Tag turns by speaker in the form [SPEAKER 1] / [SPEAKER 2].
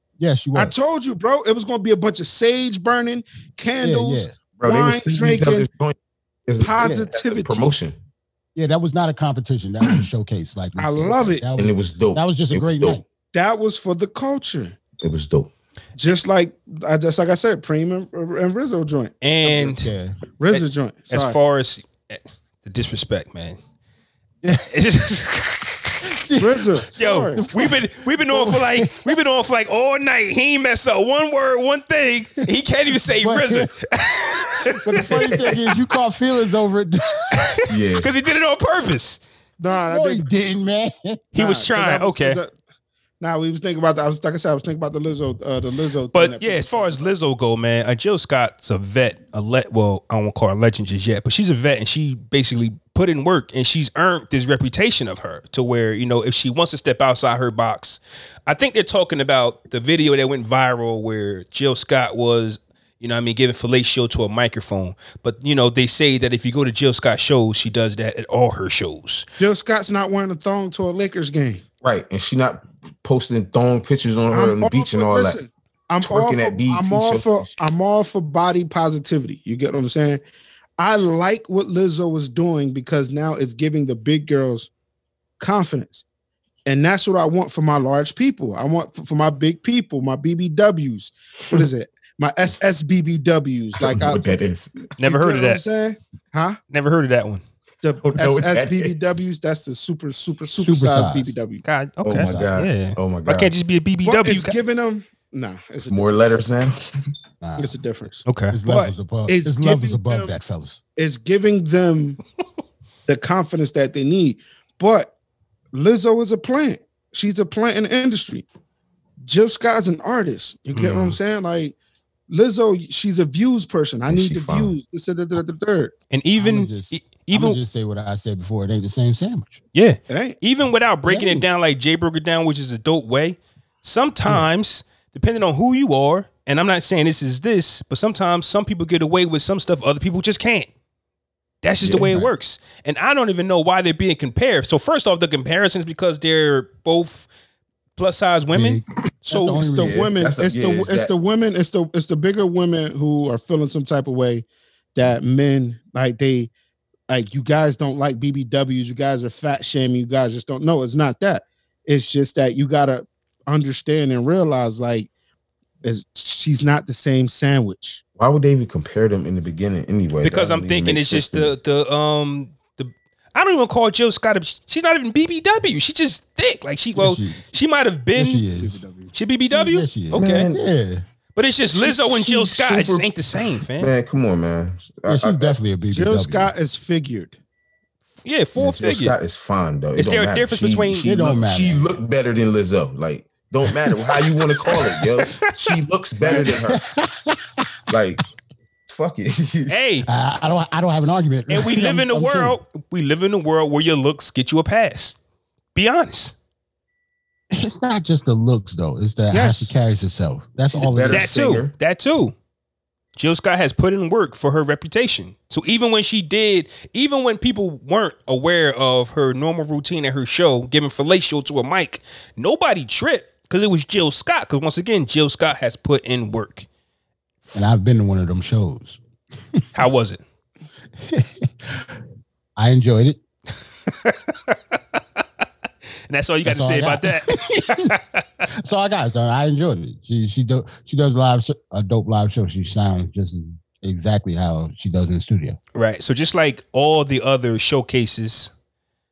[SPEAKER 1] Yes, you
[SPEAKER 2] I
[SPEAKER 1] were.
[SPEAKER 2] told you, bro, it was gonna be a bunch of sage burning,
[SPEAKER 1] Yeah, yeah.
[SPEAKER 2] candles,
[SPEAKER 3] Bro, they
[SPEAKER 2] Wine,
[SPEAKER 3] was singing each
[SPEAKER 2] drinking,
[SPEAKER 3] other's joint. It's-
[SPEAKER 2] positivity.
[SPEAKER 3] promotion,
[SPEAKER 1] Yeah, that was not a competition. That was a showcase. Like we
[SPEAKER 2] I
[SPEAKER 1] said.
[SPEAKER 2] love it.
[SPEAKER 1] That
[SPEAKER 3] and it
[SPEAKER 1] was,
[SPEAKER 3] was dope.
[SPEAKER 1] that was just a
[SPEAKER 3] It was
[SPEAKER 1] great
[SPEAKER 3] dope.
[SPEAKER 1] night.
[SPEAKER 2] That was for the culture.
[SPEAKER 3] It was dope.
[SPEAKER 2] Just like I just like I said, Preem and, and Rizzo joint.
[SPEAKER 4] And
[SPEAKER 1] Yeah.
[SPEAKER 2] Rizzo joint.
[SPEAKER 4] as
[SPEAKER 2] Sorry.
[SPEAKER 4] far as eh, the disrespect, man. It's just-
[SPEAKER 2] Rizzo.
[SPEAKER 4] Yo,
[SPEAKER 2] sorry.
[SPEAKER 4] we've been we've been on for like we've been on for like all night. He ain't mess up one word, one thing. He can't even say
[SPEAKER 1] But-
[SPEAKER 4] RZA
[SPEAKER 1] But the funny thing is, you caught feelings over it.
[SPEAKER 3] Yeah,
[SPEAKER 4] because he did it on purpose.
[SPEAKER 2] nah, that
[SPEAKER 1] no, he
[SPEAKER 2] didn't-
[SPEAKER 1] didn't, man.
[SPEAKER 4] He
[SPEAKER 2] nah,
[SPEAKER 4] was
[SPEAKER 2] 'cause
[SPEAKER 4] trying.
[SPEAKER 2] I was-
[SPEAKER 4] okay,
[SPEAKER 2] 'cause I- Nah, we was thinking about that. I was like I said, I was thinking about the Lizzo, uh, the Lizzo. thing
[SPEAKER 4] But
[SPEAKER 2] that
[SPEAKER 4] yeah,
[SPEAKER 2] people-
[SPEAKER 4] as far as Lizzo go, man, uh, Jill Scott's a vet, a let well, I won't call her a legend just yet, but she's a vet and she basically put in work and she's earned this reputation of her to where, you know, if she wants to step outside her box, I think they're talking about the video that went viral where Jill Scott was, you know, what I mean, giving fellatio to a microphone. But you know, they say that if you go to Jill Scott shows, she does that at all her shows.
[SPEAKER 2] Jill Scott's not wearing a thong to a Lakers game.
[SPEAKER 3] right. And she not posting thong pictures on her on the
[SPEAKER 2] all
[SPEAKER 3] beach and
[SPEAKER 2] for-
[SPEAKER 3] all that.
[SPEAKER 2] listen, I'm
[SPEAKER 3] Twerking
[SPEAKER 2] all for,
[SPEAKER 3] at BET
[SPEAKER 2] I'm all
[SPEAKER 3] shows
[SPEAKER 2] for
[SPEAKER 3] and shit.
[SPEAKER 2] I'm all for body positivity. You get what I'm saying? I like what Lizzo was doing because now it's giving the big girls confidence. And that's what I want for my large people. I want for, for my big people, my BBWs. What is it? My SSBBWs.
[SPEAKER 3] I don't
[SPEAKER 2] Like
[SPEAKER 3] know
[SPEAKER 2] I
[SPEAKER 3] what that is.
[SPEAKER 4] Never
[SPEAKER 2] you
[SPEAKER 4] heard
[SPEAKER 2] get
[SPEAKER 4] of
[SPEAKER 2] what I'm
[SPEAKER 4] that.
[SPEAKER 2] saying? Huh?
[SPEAKER 4] Never heard of that one.
[SPEAKER 2] The
[SPEAKER 3] don't know what that
[SPEAKER 2] SSBBWs, that's the super, super, super,
[SPEAKER 1] Super
[SPEAKER 2] sized
[SPEAKER 1] size.
[SPEAKER 2] BBW.
[SPEAKER 4] God, okay.
[SPEAKER 3] Oh my god.
[SPEAKER 4] Yeah.
[SPEAKER 3] Oh my
[SPEAKER 4] Why
[SPEAKER 3] god.
[SPEAKER 4] can't it just be a BBW?
[SPEAKER 2] But it's
[SPEAKER 4] guy?
[SPEAKER 2] giving them Nah, it's a
[SPEAKER 3] More letters now.
[SPEAKER 1] Nah,
[SPEAKER 2] It's a difference.
[SPEAKER 4] Okay.
[SPEAKER 1] his
[SPEAKER 2] But
[SPEAKER 1] levels above.
[SPEAKER 2] it's
[SPEAKER 1] His levels
[SPEAKER 2] giving
[SPEAKER 1] above
[SPEAKER 2] them-
[SPEAKER 1] that, fellas.
[SPEAKER 2] It's giving them the confidence that they need. But Lizzo is a plant. She's a plant in the industry. Jill Scott's an artist. You get what I'm
[SPEAKER 4] Mhm.
[SPEAKER 3] Mm.
[SPEAKER 2] saying? Like Lizzo, she's a views person. I
[SPEAKER 3] Yeah,
[SPEAKER 2] need
[SPEAKER 3] she
[SPEAKER 2] the
[SPEAKER 3] fine.
[SPEAKER 2] views. This, that, that, that, that, that.
[SPEAKER 4] And even
[SPEAKER 1] I'ma just-
[SPEAKER 4] e-
[SPEAKER 1] Even
[SPEAKER 4] even
[SPEAKER 1] just say what I said before. It ain't the same sandwich.
[SPEAKER 4] yeah,
[SPEAKER 2] It ain't.
[SPEAKER 4] even without breaking
[SPEAKER 1] Right.
[SPEAKER 4] it down like Jay broke it down, which is a dope way, sometimes, depending on who you are, and I'm not saying this is this, but sometimes some people get away with some stuff other people just can't. That's just the
[SPEAKER 3] Yeah,
[SPEAKER 4] way it
[SPEAKER 1] right.
[SPEAKER 4] works. And I don't even know why they're being compared. So, first off, the comparisons because they're both plus size women.
[SPEAKER 1] the
[SPEAKER 2] So
[SPEAKER 1] only
[SPEAKER 2] it's the
[SPEAKER 3] reason.
[SPEAKER 2] women,
[SPEAKER 3] That's
[SPEAKER 2] it's
[SPEAKER 3] the-
[SPEAKER 2] the it's,
[SPEAKER 3] yeah, it's
[SPEAKER 2] the,
[SPEAKER 3] that.
[SPEAKER 2] women, it's the it's the bigger women who are feeling some type of way that men like they like you guys don't like BBWs, you guys are fat shaming, you guys just don't know. It's not that. It's just that you gotta understand and realize like is she's not the same sandwich.
[SPEAKER 3] Why would they even compare them in the beginning anyway?
[SPEAKER 4] because
[SPEAKER 3] That
[SPEAKER 4] I'm
[SPEAKER 3] doesn't
[SPEAKER 4] thinking
[SPEAKER 3] even make
[SPEAKER 4] it's
[SPEAKER 3] sense
[SPEAKER 4] just
[SPEAKER 3] to me.
[SPEAKER 4] the the um the I don't even call Jill Scott. A, she's not even BBW. She's just thick. Like she well,
[SPEAKER 1] Yes, she-
[SPEAKER 4] she, might have been
[SPEAKER 1] yes, she
[SPEAKER 4] she,
[SPEAKER 1] is.
[SPEAKER 4] BBW.
[SPEAKER 1] Yes, she is.
[SPEAKER 4] Okay.
[SPEAKER 3] Man,
[SPEAKER 1] Yeah,
[SPEAKER 4] But it's just
[SPEAKER 3] She-
[SPEAKER 4] Lizzo and
[SPEAKER 3] she
[SPEAKER 4] Jill Scott. It just
[SPEAKER 3] super-
[SPEAKER 4] ain't the same, fam.
[SPEAKER 3] man. Come on, man. I-
[SPEAKER 1] yeah, she's
[SPEAKER 3] I- I-
[SPEAKER 1] definitely a BBW.
[SPEAKER 2] Jill Scott is figured.
[SPEAKER 4] Yeah, four
[SPEAKER 3] man, Jill
[SPEAKER 4] figure.
[SPEAKER 3] Scott is fine though. It
[SPEAKER 4] Is
[SPEAKER 3] don't
[SPEAKER 4] there a
[SPEAKER 3] matter.
[SPEAKER 4] difference
[SPEAKER 3] She-
[SPEAKER 4] between-
[SPEAKER 3] She
[SPEAKER 1] It don't
[SPEAKER 3] look,
[SPEAKER 1] matter.
[SPEAKER 3] She looked better than Lizzo. Like, don't matter how you want to call it, yo. She looks better than her. Like, fuck it.
[SPEAKER 4] Hey,
[SPEAKER 1] I, I don't. I don't have an argument.
[SPEAKER 4] and we live
[SPEAKER 1] I'm-
[SPEAKER 4] in a
[SPEAKER 1] I'm chill.
[SPEAKER 4] world. We live in a world where your looks get you a pass. Be honest.
[SPEAKER 1] It's not just the looks though. It's that how
[SPEAKER 2] Yes.
[SPEAKER 1] she carries herself. That's
[SPEAKER 3] She's
[SPEAKER 1] all.
[SPEAKER 3] better
[SPEAKER 1] It
[SPEAKER 4] That
[SPEAKER 1] is.
[SPEAKER 4] too.
[SPEAKER 3] singer.
[SPEAKER 4] That too. Jill Scott has put in work for her reputation. So even when she did, even when people weren't aware of her normal routine at her show, giving fellatio to a mic, nobody tripped because it was Jill Scott. Because once again, Jill Scott has put in work.
[SPEAKER 1] And I've been to one of them shows.
[SPEAKER 4] How was it?
[SPEAKER 1] I enjoyed it.
[SPEAKER 4] And that's all you got
[SPEAKER 1] That's
[SPEAKER 4] to say
[SPEAKER 1] all I
[SPEAKER 4] about that.
[SPEAKER 1] got. So I got it. So I enjoyed it. She she do, she does live sh- a dope live show. She sounds just exactly how she does in the studio.
[SPEAKER 4] Right. So just like all the other showcases,